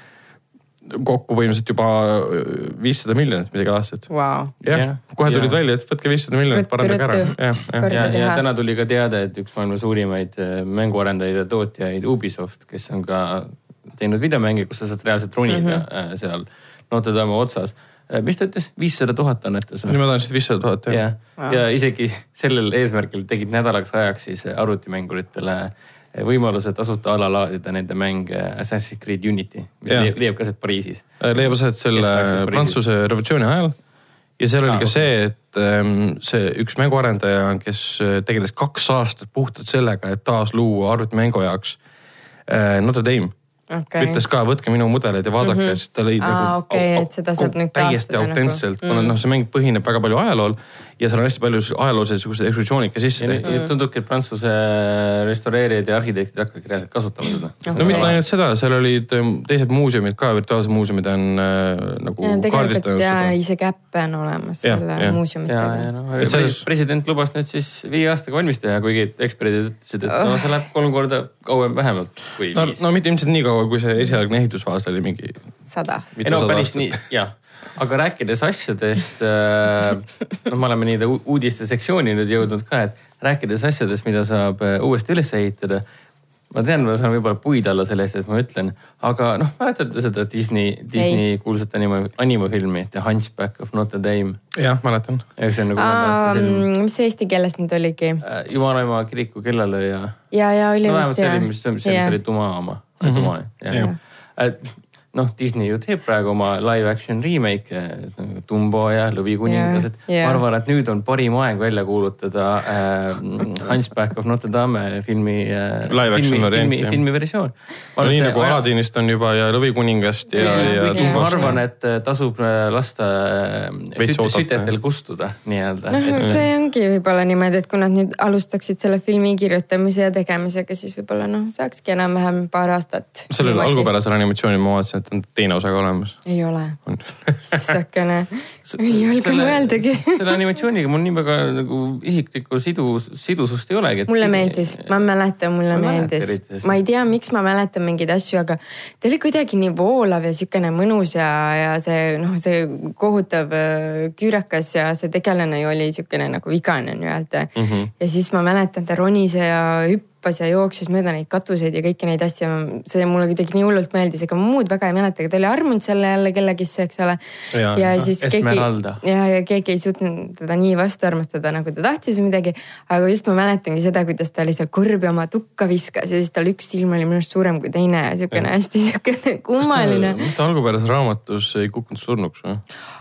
kokku põhimõtteliselt juba eh, viissada miljonit midagi aastat . Vau . jah Jah. , kohe tulid Ja. välja , et võtke viissada miljonit , parandage ära . Ruttu-ruttu. jah , jah , Korda ja , ja teha. täna tuli ka teade , et üks maailma suurimaid äh, mänguarendajaid ja tootjaid Ubisoft , kes on ka teinud videomänge , kus sa saad reaalselt ronida mm Mhm. -hmm. seal Notre Dame'i otsas . mis ta ütles , viissada tuhat annetas või ? nüüd ma tahan siis viissada tuhat jah ja , ja isegi sellel eesmärgil tegid nädalaks ajaks siis arvutimänguritele võimaluse tasuta alalaadida nende mänge Assassin's Creed Unity , mis Jah. leiab, leiab ka sealt Pariisis . Äh, leiab aset selle Kes pääses Pariisis? Prantsuse revolutsiooni ajal . ja seal oli Aa, ka okei. see , et ähm, see üks mänguarendaja , kes äh, tegeles kaks aastat puhtalt sellega , et taasluua arvutimängu jaoks äh, Notre Dame okay. . okei . ütles ka , võtke minu mudeleid ja vaadake mm , -hmm. siis ta lõi Aa, okei, et seda saab nüüd täiesti taastada nagu. autentselt , kuna noh , see mäng põhineb väga palju ajalool ja seal on hästi palju ajaloolisi niisuguseid ekskursioonike sisse ja nüüd tehtud . mm. tundubki , et Prantsuse restaureerijad ja arhitektid hakkavadki reaalselt kasutama seda Okei. no no, . mitte ainult seda , seal olid ähm, teised muuseumid ka , virtuaalsed muuseumid on äh, nagu tegelikult kaardistanud ja seda . isegi äppe on olemas Jah, selle jah. ja , ja muuseumitega . noh Et , selles- president lubas nüüd siis viie aastaga valmis teha , kuigi eksperdid ütlesid , et no see läheb kolm korda kauem vähemalt kui no , viis . no mitte ilmselt nii kaua , kui see esialgne ehitusfaas oli mingi sada . ei no mitusada päris aastat . nii , jah . aga rääkides asjadest , no me oleme nii-öelda u- uudiste sektsiooni nüüd jõudnud ka , et rääkides asjadest , mida saab äh, uuesti üles ehitada . ma tean , ma saan võib-olla puid alla selle eest , et ma ütlen , aga noh , mäletate seda Disney , Disney kuulsat anima , animafilmi The Hunchback of Notre Dame . jah , mäletan . üheksakümne kuuenda aasta film . mis see eesti keeles nüüd oligi ? Jumalaema kiriku kellalööja . ja , ja oli no vähemalt vist see jah oli , mis , see Jah. oli Tuma oma , Mhm. Tuma jah Jah. . noh , Disney ju teeb praegu oma live action remake , Dumbo ja Lõvikuningas , et Jah, jah. ma arvan , et nüüd on parim aeg välja kuulutada äh, Hunchback of Notre Dame filmi äh, . Live action variant, filmi, jah. filmi versioon . no nii nagu Aladinist on juba ja Lõvikuningast ja , ja kuigi ma Tumbast . arvan , et äh, tasub äh, lasta äh, Veits süt- oodata, sütetel jah. kustuda nii-öelda . noh , see ongi võib-olla niimoodi , et kui nad nüüd alustaksid selle filmi kirjutamise ja tegemisega , siis võib-olla noh , saakski enam-vähem paar aastat . sellel . algupärasel animatsioonil ma vaatasin , et on teine osa ka olemas . ei ole , on . issakene , ei julge Selle- mõeldagi . selle animatsiooniga mul nii väga nagu isiklikku sidus , sidusust ei olegi . mulle meeldis , ma mäletan , mulle Ma ei mäleta eriti meeldis sest- . ma ei tea , miks ma mäletan mingeid asju , aga ta oli kuidagi nii voolav ja siukene mõnus ja , ja see noh , see kohutav öö, küürakas ja see tegelane ju oli siukene nagu vigane nii-öelda mm . -hmm. ja siis ma mäletan , ta ronis ja hüppas ja jooksis mööda neid katuseid ja kõiki neid asju , see mulle kuidagi nii hullult meeldis , ega ma muud väga ei mäleta , aga ta oli armunud selle jälle kellegisse , eks ole . Jaa, ja jah. siis keegi Esmeralda. , ja , ja keegi ei suutnud teda nii vastu armastada , nagu ta tahtis või midagi . aga just ma mäletangi seda , kuidas ta oli seal kurbi oma tukka viskas ja siis tal üks silm oli minu arust suurem kui teine ja siukene hästi siukene kummaline . mitte algupärases raamatus ei kukkunud surnuks või ?